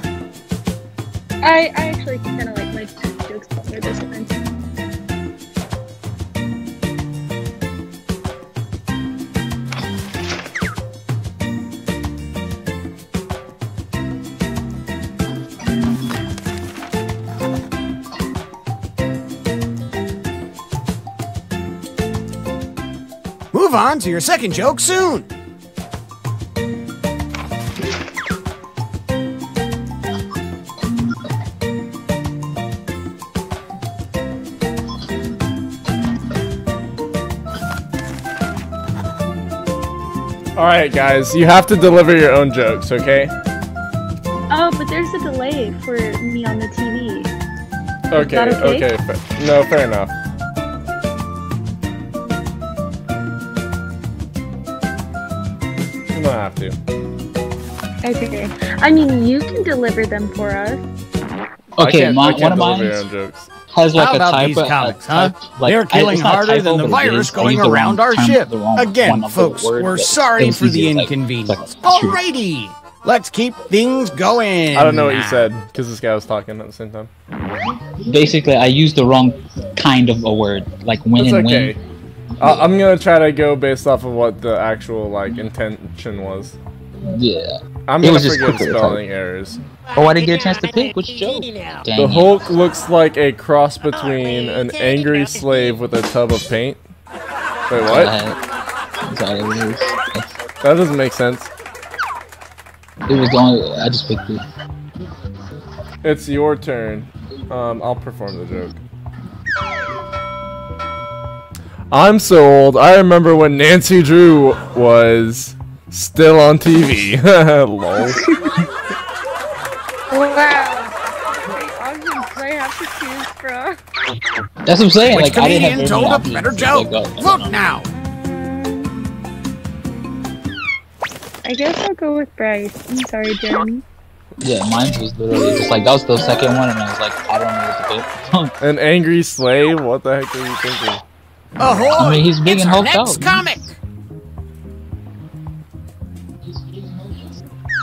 On to your second joke soon. all right, guys, you have to deliver your own jokes, okay? Oh, but there's a delay for me on the TV. Okay, okay? okay. fa- no, fair enough. Okay. I mean, you can deliver them for us. Okay, my, one of deliver mine jokes. has like How a about typo. these a comics, huh? type- like, They're killing it's harder typo, than the virus going around our ship. Again, one of the folks, word, we're sorry for the easy, like- inconvenience. like. Alrighty, let's keep things going. I don't know what you said because this guy was talking at the same time. Basically, I used the wrong kind of a word, like win It's and okay. win. I- I'm gonna try to go based off of what the actual like intention was. Yeah. I'm It gonna was just forget quicker spelling errors. Oh, I didn't get a chance to pick. Which joke? Dang The it. Hulk looks like a cross between an angry slave with a tub of paint. Wait, what? Sorry, it was, That doesn't make sense. it was the only. I just picked it. It's your turn. Um, I'll perform the joke. I'm so old. I remember when Nancy Drew was still on TV. Lol. Wow. Awesome. I have to choose from. That's what I'm saying. Which like I didn't have comedian told a better Like, joke? Vote now. I guess I'll go with Bryce. I'm sorry, Jeremy. Yeah, mine was literally just like that was the second one, and I was like, I don't know what to do. An angry slave? What the heck are you thinking? Ahoy! I mean, he's big it's and our hulked next out. comic.